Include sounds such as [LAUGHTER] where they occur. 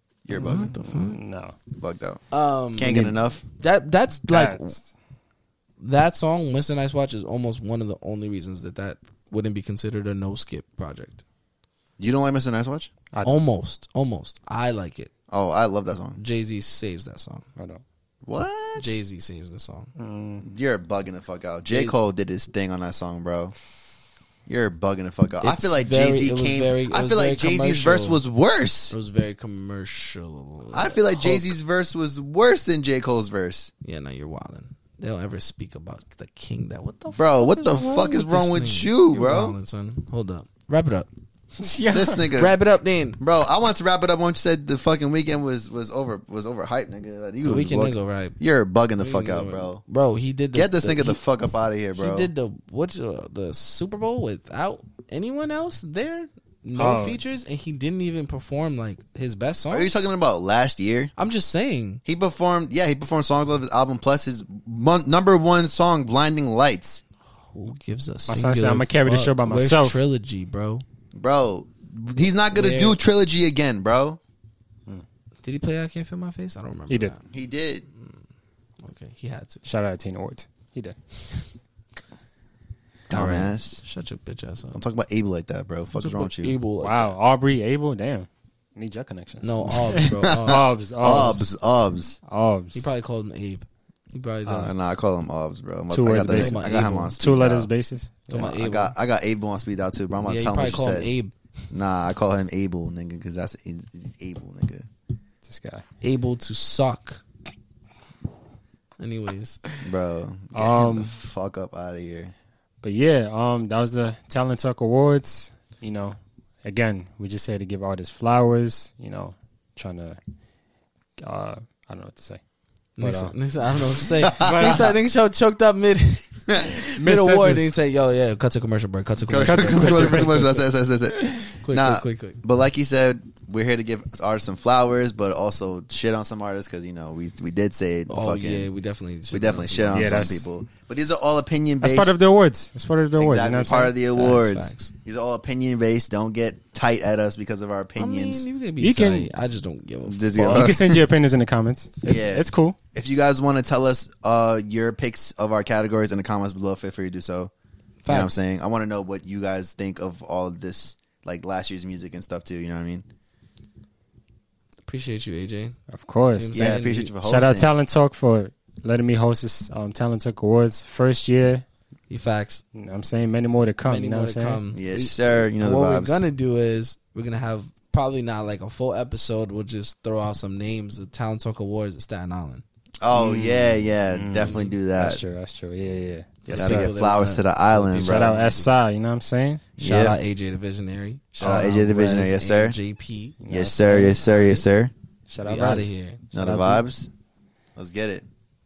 You're bugging. Mm, No, Bugged out. Um, Can't get enough. that that's like That's- that song Winston Nice Watch is almost one of the only reasons that that wouldn't be considered a no skip project. You don't like Mr. Nice Watch? I- Almost, almost. I like it. Oh, I love that song. Jay Z saves that song. hold [LAUGHS] on. What? Jay Z saves the song. Mm. You're bugging the fuck out. J. Cole did his thing on that song, bro. You're bugging the fuck out. I It's feel like very- Jay Z it was came. very- it I was feel like Jay very Z's verse commercial. was worse. It was very commercial. I feel like Hook. Jay Z's verse was worse than J. Cole's verse. Yeah, no, you're wildin'. They don't ever speak about the king. That what the Bro, what is the fuck is wrong this with nigga? you, You're bro? wildin', son. Hold up. Wrap it up. This nigga. Wrap it up, then. Bro, I want to wrap it up once you said the fucking weekend was was over was overhyped, nigga. Like, you The was weekend bugging- is alright. You're bugging the fuck out, bro. Bro, he did. The, Get this the- nigga the fuck up out of here, He, bro. he did the what? Uh, the Super Bowl without anyone else there. No Oh. features, and he didn't even perform like his best Are you song. talking about last year? I'm just saying. He performed, yeah, he performed songs off his album plus his mon- number one song, "Blinding Lights." Who gives a son said, "I'ma carry the show by Where's myself." trilogy, bro. Bro, he's not gonna Where- do trilogy again, bro. Did he play? I can't feel my face. I don't remember. He did. that. He did. Okay, he had to. Shout out to Tina Woods. He did. Dumbass. Shut your bitch ass up. Don't talk about Abel like that, bro. Fuck is wrong with you? Able like Wow, Aubrey Abel. Damn, need your connections. No, Obs, [LAUGHS] bro. Obs, Obs, Obs. Obs, obs. Obs. he probably called him Abe. He probably Uh, does. nah, I call him obs, bro. I'm- Two I words, got, that- basically. I got him on Two speed Two letters dial. basis. Talking about I Abel. got I got Abel on speed dial too, bro. I'm not yeah, you telling probably you what call you him said. Abe. Nah, I call him Abel, nigga, because that's it's Abel, nigga. This guy. Able to suck. Anyways, Bro, get him the Um, fuck up out of here. But yeah, um, that was the Talent Talk Awards. You know, again, we just here to give artists flowers. You know, trying to, uh, I don't know what to say. But, uh, Nigga [LAUGHS] said- nigga said, I don't know what to [LAUGHS] say. uh, Nigga said- nigga show choked up mid [LAUGHS] mid award. They sentence. say, "Yo, yeah, cut to commercial break. [LAUGHS] Cut to Cut- commercial cut- break. cut- cut- cut- cut- cut- that's it, that's it, that's it. Quick, Nah, quick, quick, quick. But like you said, we're here to give artists some flowers, but also shit on some artists because you know we we did say Oh fucking yeah, we definitely we definitely shit on Yeah, some that's- people. But these are all opinion That's based. part of the awards. That's part of the awards. exactly you know what I'm part saying? of the Facts, awards. facts. These are all opinion based. Don't get tight at us because of our I mean, opinions. you can be. You can- tight. I just don't give a Just- you can send your opinions in the comments. It's, Yeah. it's cool. if you guys want to tell us uh, your picks of our categories in the comments below, feel free to do so. You know what I'm Facts. saying? I want to know what you guys think of all of this, like last year's music and stuff too. You know what I mean? Appreciate you, AJ. Of Yeah, course. I Saying appreciate you- you for hosting. Shout out Talent Talk for letting me host this um, Talent Talk Awards first year. You facts. You know what I'm saying many more to come. Many you know more what I'm to saying? come. Yes, sir. You know the what vibes. we're gonna do is we're gonna have probably not like a full episode. We'll just throw out some names of Talent Talk Awards at Staten Island. oh yeah, yeah, definitely do Mm. That's that. true. That's true. Yeah, yeah. yeah. Yes, Gotta sir. get flowers to the island, bro. Shout out SI. You know what I'm saying? Shout Yeah. out AJ the Visionary. Shout out AJ the Visionary, yes, sir. and JP. Yes, sir. Yes, sir. Yes, sir. Shout out. We out of Vibes. here. Know Shout the out vibes. Let's get it.